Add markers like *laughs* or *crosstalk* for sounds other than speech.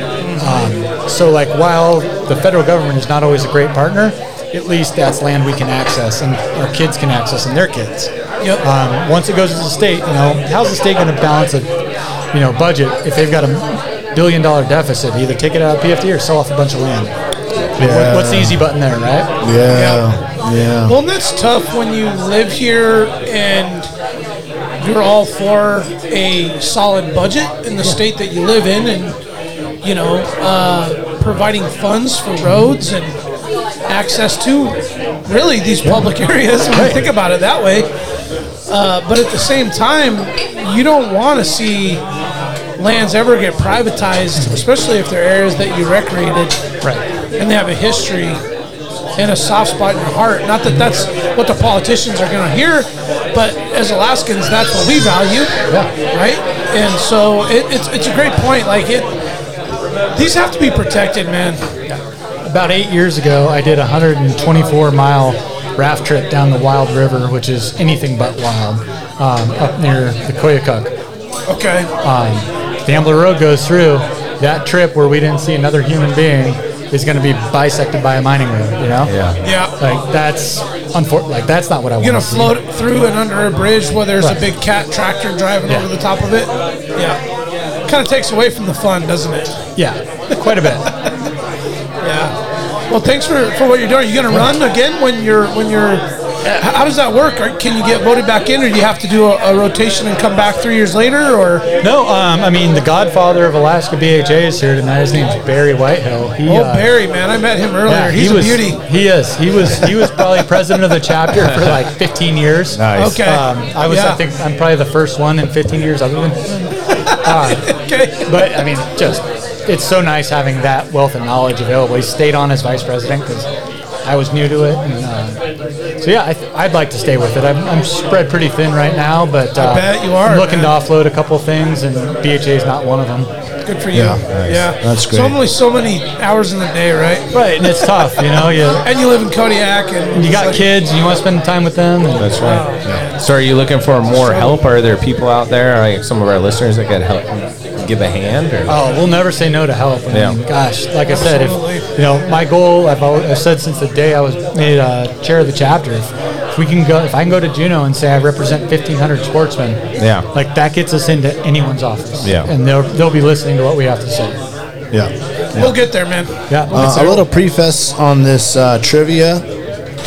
Um, so, like, while the federal government is not always a great partner, at least that's land we can access and our kids can access and their kids. Yep. Um, once it goes to the state, you know, how's the state going to balance a, you know, budget if they've got a billion dollar deficit? Either take it out of PFD or sell off a bunch of land. What, what's the easy button there, right? Yeah. Yeah. Well, and that's tough when you live here and you're all for a solid budget in the state that you live in, and you know, uh, providing funds for roads and access to really these public *laughs* areas. When you think about it that way, uh, but at the same time, you don't want to see lands ever get privatized, especially if they're areas that you recreated Right. and they have a history and a soft spot in your heart. Not that that's what the politicians are going to hear, but as Alaskans, that's what we value, right? And so it, it's it's a great point. Like it, these have to be protected, man. About eight years ago, I did a 124 mile raft trip down the Wild River, which is anything but wild, um, up near the Koyukuk. Okay. um, the Ambler Road goes through, that trip where we didn't see another human being is going to be bisected by a mining road. You know? Yeah. yeah. Like that's unfor- Like that's not what I want. You're gonna to see. float it through and under a bridge where there's a Right. big cat tractor driving Yeah. over the top of it. Yeah. Kind of takes away from the fun, doesn't it? Yeah, quite *laughs* a bit. Yeah. Well, thanks for, for what you're doing. Are you gonna run again when you're when you're H- How does that work? Or Can you get voted back in, or do you have to do a, a rotation and come back three years later? Or No, um, I mean the Godfather of Alaska BHA is here tonight. His name's Barry Whitehill. He, oh, uh, Barry, man, I met him earlier. yeah, He's he was, a beauty. *laughs* He is. He was. He was probably president of the chapter for like 15 years. Nice. Okay. Um, I was. Yeah. I think I'm probably the first one in 15 years, other than Okay. but I mean, just it's so nice having that wealth of knowledge available. He stayed on as vice president because I was new to it, and uh, so yeah, I th- I'd like to stay with it. I'm, I'm spread pretty thin right now, but uh, bet you are, I'm looking man. to offload a couple things, and BHA is not one of them. Good for you. Yeah, nice. Yeah. That's So great. only so many hours in the day, right? Right, and it's tough, you know. You And you live in Kodiak, and you it's got like- kids, and you want to spend time with them. and- That's Oh, right. So, are you looking for more help? Are there people out there, like some of our listeners, that could help give a hand? Or? Uh, Oh, we'll never say no to help. I mean, Yeah. Gosh, like I said, Absolutely. if you know, my goal, I've, always, I've said since the day I was made uh, chair of the chapter, if, if we can go, if I can go to Juneau and say I represent 1,500 sportsmen, Yeah. like that gets us into anyone's office, Yeah. and they'll they'll be listening to what we have to say. Yeah. We'll get there, man. Yeah, Uh, a little preface on this uh, trivia.